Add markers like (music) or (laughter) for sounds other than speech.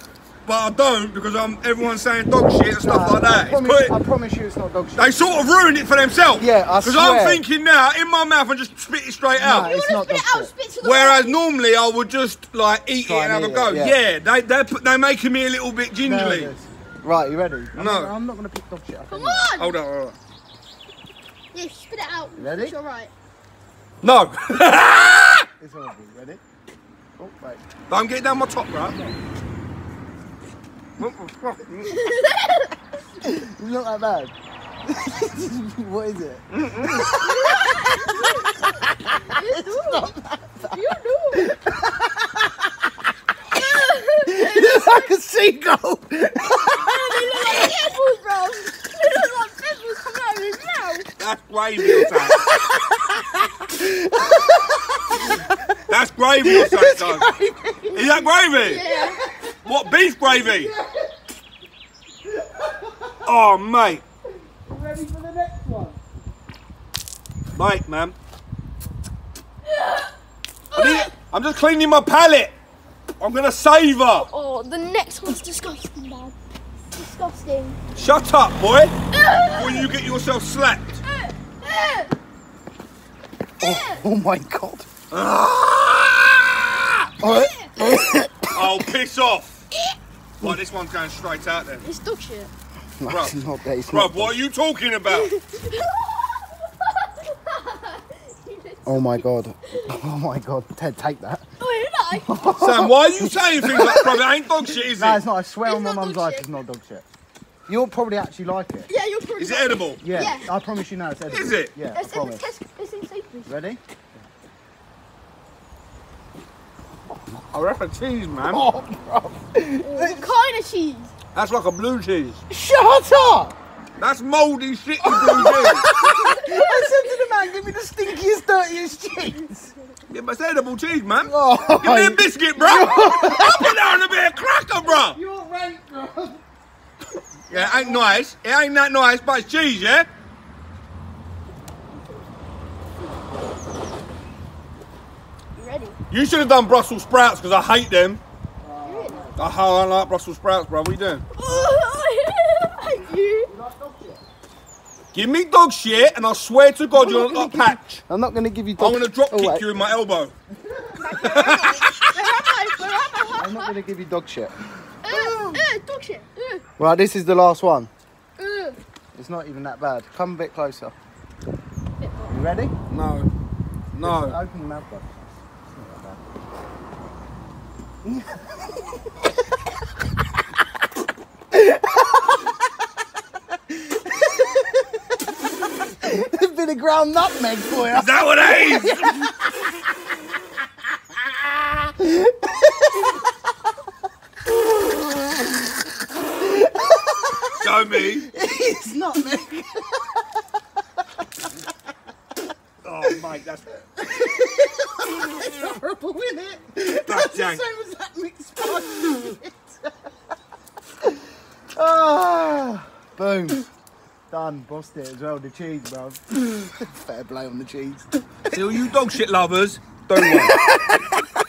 but I don't because I'm everyone's saying dog shit and stuff Nah, like that. I promise, put- I promise you it's not dog shit. they sort of ruined it for themselves. Yeah, I Because I'm thinking now in my mouth and just spit it straight Nah, out. it's You not wanna spit it out? Spit to the Whereas right. normally I would just like eat Try it and and have a go. it, yeah. yeah. they they're, put- they're making me a little bit gingerly. Nervous. Right, you ready? I'm No. Not, I'm not going to pick dog shit. I Come think. on. Hold on, hold on. Yeah, spit it out. Ready? It's alright. No, It's horrible. Ready? Oh, wait. I'm getting down my top, right? What the fuck? (laughs) It's not that bad. what is it? You know. It's (laughs) like a seagull. They look like pimples, bro. They look like pimples coming out of his mouth. That's gravy or something. That's gravy or something. Is that gravy? Yeah. What beef gravy? Oh mate, Ready for the next one? mate, man. I need, I'm just cleaning my palate. I'm gonna savour. Oh, the next one's disgusting, man. Disgusting. Shut up, boy. Before you get yourself slapped. Oh, oh my god. Ah! Alright. Oh, piss off. Right, this one's going straight out then. It's dog shit. No, Bruv. it's not that. It's Bro, what are you talking about? (laughs) Oh my god. (laughs) Oh my god. Ted, take that. Oh, Wait, no. (laughs) Sam, why are you saying things like, bro, that ain't dog shit, is No, it? it's not. I swear It's on my not mum's dog life shit. it's not dog shit. You'll probably actually like it. Yeah, you're probably Is it edible? Yeah, Yeah. I promise you now it's edible. Is it? Yeah, I It's in the promise. test. It's in Sainsbury's. Ready? Oh, that's a cheese, man. Oh, bro. What kind of cheese? That's like a blue cheese. Shut up! That's mouldy shit, you blue cheese. (laughs) I said to the man, give me the stinkiest, dirtiest cheese. Yeah, but it's edible cheese, man. Oh, Give me a biscuit, bro. (laughs) I'll put down a bit of cracker, bro. You're right, bro. Yeah, it ain't nice. It ain't that nice, but it's cheese, yeah? You ready? You should have done Brussels sprouts because I hate them. You ready? I don't like Brussels sprouts, bro. What are you doing? (laughs) Thank you. Give me dog shit, and I swear to God, you're not patch. I'm not going to give you. Dog I'm gonna drop Oh, kick wait. you in my elbow. I'm not going to give you dog shit. Uh, uh, dog shit. Uh, Right, this is the last one. uh. It's not even that bad. Come a bit closer. Bit. You ready? No. No. Open your mouth, bud. A bit of ground nutmeg for you. Is that what it is? (laughs) Show me. it's nutmeg. Mate, (laughs) that's Horrible, isn't it? that's The same as that mixed spice. (laughs) ah, boom. Done. Bossed it as well. The cheese, bro. Fair play on the cheese. See all you dog shit lovers, don't worry.